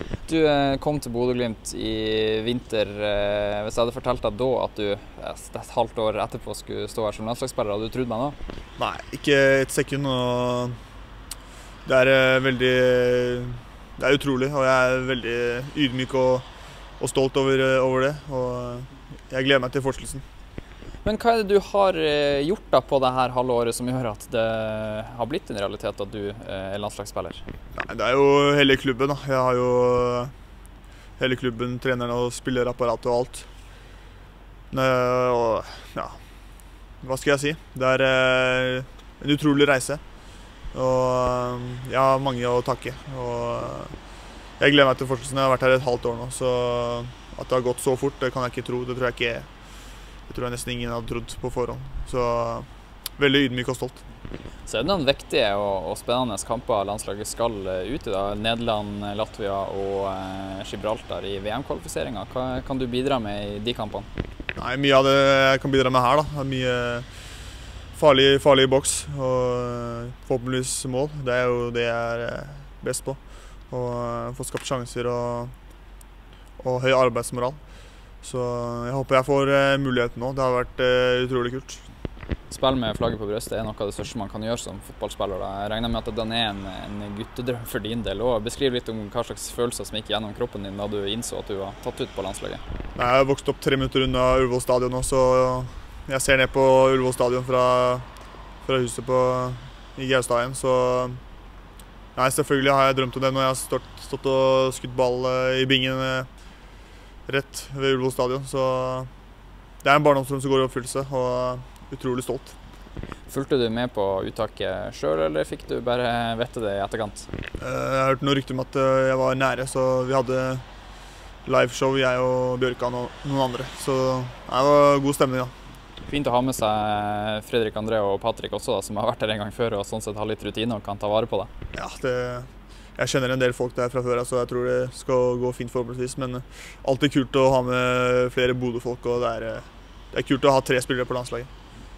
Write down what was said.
Du kom til Bodø-Glimt i vinter. Hvis jeg hadde fortalt deg da at du et halvt år etterpå skulle stå her som landslagsspiller, hadde du trodd meg nå? Nei, ikke et sekund. og Det er veldig Det er utrolig, og jeg er veldig ydmyk og, og stolt over, over det. Og jeg gleder meg til fortsettelsen. Men hva er det du har eh, gjort da på dette halvåret som gjør at det har blitt en realitet at du eh, er landslagsspiller? Nei, det er jo hele klubben. da. Jeg har jo hele klubben, trenerne og spillerapparatet og alt. Og ja Hva skal jeg si? Det er eh, en utrolig reise. Og jeg har mange å takke. Og jeg gleder meg til fortsettelsen. Jeg har vært her et halvt år nå, så at det har gått så fort, det kan jeg ikke tro. Det tror jeg ikke det tror jeg nesten ingen hadde trodd på forhånd. Så veldig ydmyk og stolt. Så er det noen viktige og, og spennende kamper landslaget skal eh, ut i. da. Nederland, Latvia og eh, Gibraltar i VM-kvalifiseringa. Hva kan du bidra med i de kampene? Nei, Mye av det jeg kan bidra med her. da. Mye farlig, farlig boks og eh, forhåpentligvis mål. Det er jo det jeg er eh, best på. Å få skapt sjanser og, og høy arbeidsmoral. Så jeg håper jeg får eh, muligheten nå. Det har vært uh, utrolig kult. Spill med flagget på brystet er noe av det største man kan gjøre som fotballspiller. Jeg regner med at den er en, en guttedrøm for din del òg. Beskriv litt om hva slags følelser som gikk gjennom kroppen din da du innså at du var tatt ut på landslaget. Jeg har vokst opp tre minutter unna Ullevål stadion nå, så jeg ser ned på Ullevål stadion fra, fra huset på, i Gaustadheim. Så nei, selvfølgelig har jeg drømt om det når jeg har stått, stått og skutt ball eh, i bingen rett ved Ullevål stadion. Så det er en barndomsdrøm som går i oppfyllelse, og utrolig stolt. Fulgte du med på uttaket sjøl, eller fikk du bare vite det i etterkant? Eh, jeg har hørt noen rykte om at eh, jeg var nære, så vi hadde liveshow, jeg og Bjørkan og noen andre. Så det var god stemning, da. Fint å ha med seg Fredrik André og Patrick også, da, som har vært her en gang før og sånn sett har litt rutine og kan ta vare på det. Ja, det jeg kjenner en del folk der fra før så jeg tror det skal gå fint forhåpentligvis. Men alltid kult å ha med flere Bodø-folk, og det er, det er kult å ha tre spillere på landslaget.